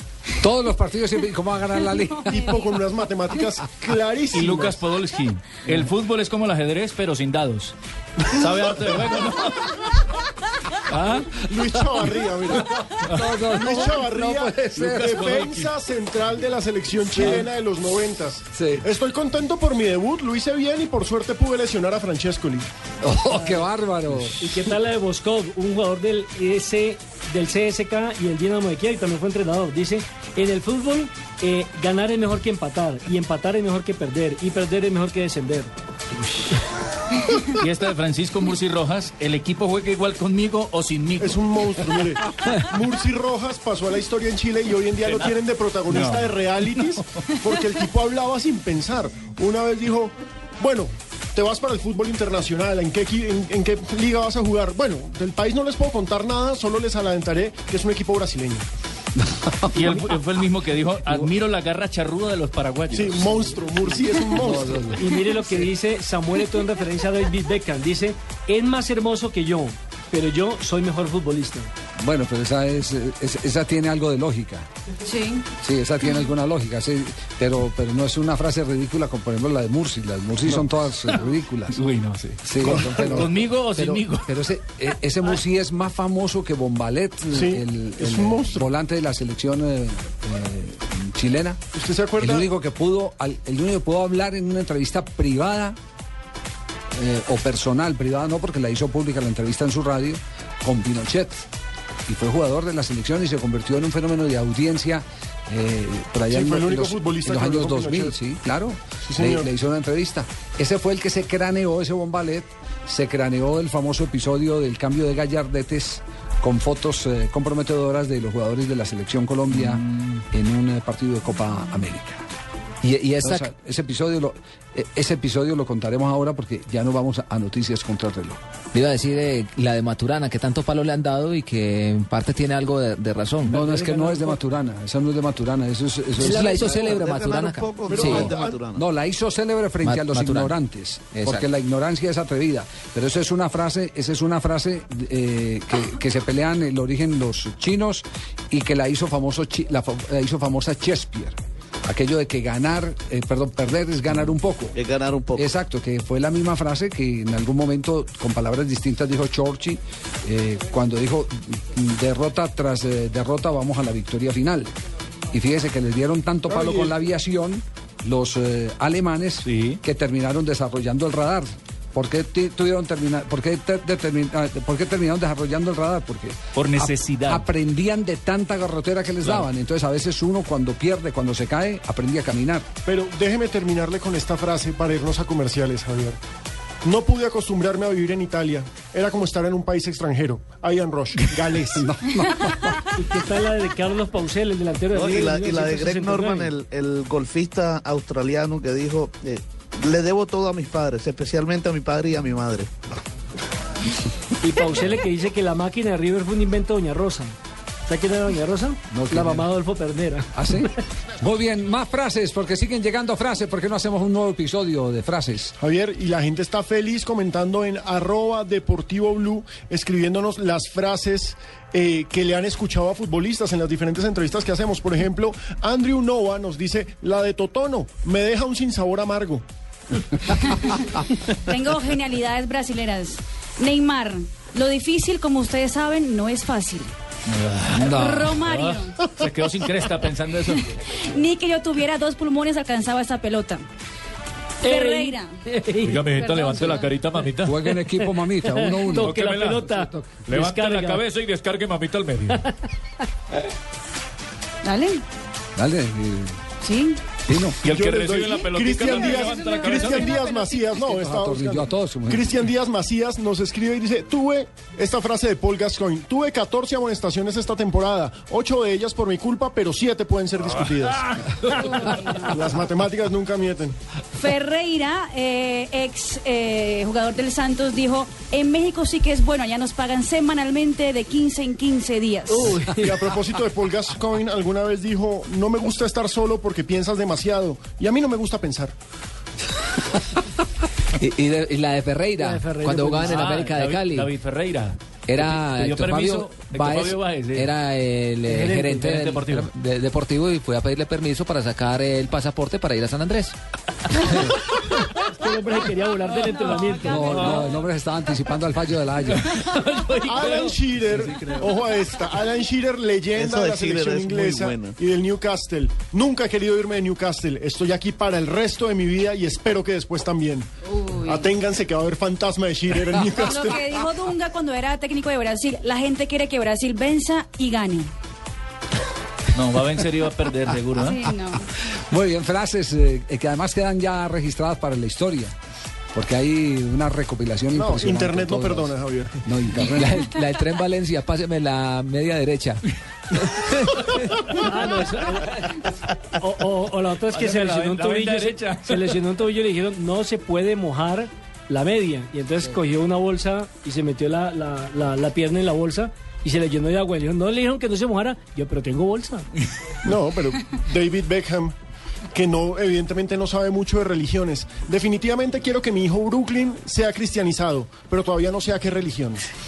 Todos los partidos siempre. ¿y ¿Cómo va a ganar la liga? Tipo con unas matemáticas clarísimas. y Lucas Podolski el fútbol es como el ajedrez pero sin dados sabe arte de juego ¿no? ¿Ah? Luis Chavarría, mira. No, no, no, Luis Chavarría, no puede ser. defensa central de la selección chilena de los noventas. Sí. Estoy contento por mi debut, lo hice bien y por suerte pude lesionar a Francescoli. Oh, qué bárbaro. ¿Y qué tal la de Boskov, un jugador del ES, del CSK y el Dinamo de Kiev, también fue entrenador? Dice, en el fútbol eh, ganar es mejor que empatar, y empatar es mejor que perder, y perder es mejor que descender. y esta de Francisco Murci Rojas el equipo juega igual conmigo o sinmigo Es un monstruo, mire. Murci Rojas pasó a la historia en Chile y hoy en día lo tienen de protagonista No. de realities porque el tipo hablaba sin pensar. Una vez dijo, bueno, te vas para el fútbol internacional, ¿en qué, en, en qué liga vas a jugar? Bueno, del país no les puedo contar nada, solo les adelantaré que es un equipo brasileño. Y él, él fue el mismo que dijo, admiro la garra charruda de los paraguayos. Sí, monstruo, Murci es un monstruo. Y mire lo que dice Samuel Eto'o en referencia a David Beckham. Dice, es más hermoso que yo, pero yo soy mejor futbolista. Bueno, pero esa, es, es- esa tiene algo de lógica. Sí. Sí, esa tiene alguna lógica, sí, pero, pero no es una frase ridícula como por ejemplo la de Mursi. Las Mursi son todas eh, ridículas. Uy, no, sí. Sí, pero- ¿Conmigo o pero, sinmigo? Pero ese, e- ese Mursi es más famoso que Bombalet, Sí, el, volante de la selección eh, eh, chilena. ¿Usted se acuerda? El único que pudo, al- el único que pudo hablar en una entrevista privada eh, o personal, privada no, porque la hizo pública la entrevista en su radio, con Pinochet. Y fue jugador de la selección y se convirtió en un fenómeno de audiencia eh, por allá Sí, en, fue el los- único los, futbolista en los que habló años con 2000, Pinochet. sí, claro. Sí, le, señor. le hizo una entrevista. Ese fue el que se craneó, ese bombalet, se craneó el famoso episodio del cambio de gallardetes con fotos eh, comprometedoras de los jugadores de la selección Colombia Mm. en un eh, partido de Copa América. Y, y ese episodio lo eh, ese episodio lo contaremos ahora porque ya no vamos a, a noticias contra el reloj. le iba a decir eh, la de Maturana, que tanto palo le han dado y que en parte tiene algo de, de razón. No, no es que no es de Maturana, esa no es de Maturana, eso es, eso Esa es- la hizo célebre Maturana. Pero Sí. an- No, la hizo célebre frente Ma- a los Maturana. ignorantes, Exacto. porque la ignorancia es atrevida. Pero eso es una frase, esa es una frase eh, que, que se pelean el origen los chinos y que la hizo famoso la, la hizo famosa Shakespeare. Aquello de que ganar, eh, perdón, perder es ganar un poco. Es ganar un poco. Exacto, que fue la misma frase que en algún momento, con palabras distintas, dijo Churchill eh, cuando dijo derrota tras eh, derrota vamos a la victoria final. Y fíjese que les dieron tanto palo con la aviación los eh, alemanes Sí. que terminaron desarrollando el radar. ¿Por qué tuvieron terminar, por qué te- determin- ah, por qué terminaron desarrollando el radar? Porque Por necesidad. ap- aprendían de tanta garrotera que les daban. Entonces a veces uno cuando pierde, cuando se cae, aprendí a caminar. Pero déjeme terminarle con esta frase para irnos a comerciales, Javier. No pude acostumbrarme a vivir en Italia. Era como estar en un país extranjero. Ian Rush, galés. ¿Y qué tal la de Carlos Pausel, el delantero de No, y, la, en y la de Greg 1969? Norman, el, el golfista australiano que dijo, eh, le debo todo a mis padres, especialmente a mi padre y a mi madre. Y Pausele que dice que la máquina de River fue un invento de Doña Rosa. ¿Sabe quién era Doña Rosa? No, ¿quién la mamá de Adolfo Pernera. ¿Ah, sí? Muy bien, más frases, porque siguen llegando frases. ¿Por qué no hacemos un nuevo episodio de frases? Javier, y la gente está feliz comentando en arroba deportivo blue, escribiéndonos las frases eh, que le han escuchado a futbolistas en las diferentes entrevistas que hacemos. Por ejemplo, Andrew Nova nos dice, la de Totono, me deja un sinsabor amargo. Tengo genialidades brasileras. Neymar, lo difícil, como ustedes saben, no es fácil. Romario, Se quedó sin cresta pensando eso. ni que yo tuviera dos pulmones alcanzaba esa pelota. Ferreira, Oiga, mijita, levante la carita, mamita. Juega en equipo, mamita, uno a uno. Toque la Tóquemela. pelota. Levante la Descarga. cabeza y descargue mamita al medio. dale, Dale, y- sí. Pino. Y el Yo que recibe la pelotita Cristian Díaz. Cristian Díaz Macías, no, buscando. a todos. Cristian Díaz Macías nos escribe y dice, tuve esta frase de Paul Gascoigne, tuve 14 amonestaciones esta temporada, 8 de ellas por mi culpa, pero 7 pueden ser discutidas. Las matemáticas nunca mienten. Ferreira, eh, ex eh, jugador del Santos, dijo, en México sí que es bueno, allá nos pagan semanalmente de 15 en 15 días. Y a propósito de Paul Gascoigne, alguna vez dijo, no me gusta estar solo porque piensas demasiado, y a mí no me gusta pensar. Y, y de- y la de Ferreira, La de Ferreira cuando jugaba en el Ah, América de David- Cali. David Ferreira. Era ¿Te dio Héctor? Fabio era el Gerente, del- deportivo. de- deportivo y fue a pedirle permiso para sacar el pasaporte para ir a San Andrés. Este hombre se quería volar del entrenamiento. No, no, el hombre se estaba anticipando al fallo de la Haya. Alan Shearer, ojo a esta, Alan Shearer, leyenda de de la selección inglesa y del Newcastle. Nunca he querido irme de Newcastle. Estoy aquí para el resto de mi vida y espero que después también. Aténganse que va a haber fantasma de Shearer en Lo Newcastle. que dijo Dunga cuando era técnico de Brasil, la gente quiere que Brasil venza y gane. No, va a vencer y va a perder, seguro, ¿no? Sí, no. Muy bien, frases eh, que además quedan ya registradas para la historia. Porque hay una recopilación No, impresionante. internet no perdona, Javier. No, La, internet. del- la del tren Valencia, páseme la media derecha. Ah, no, eso- o, o- o la otra es que se la lesionó un la tobillo. Se, lesionó un tobillo y le dijeron, no se puede mojar la media. Y entonces cogió una bolsa y se metió la, la- la- la pierna en la bolsa y se le llenó de agua. Y le dijeron, no le dijeron que no se mojara. Yo, pero tengo bolsa. No, pero David Beckham, que no, evidentemente no sabe mucho de religiones. Definitivamente quiero que mi hijo Brooklyn sea cristianizado, pero todavía no sé a qué religión.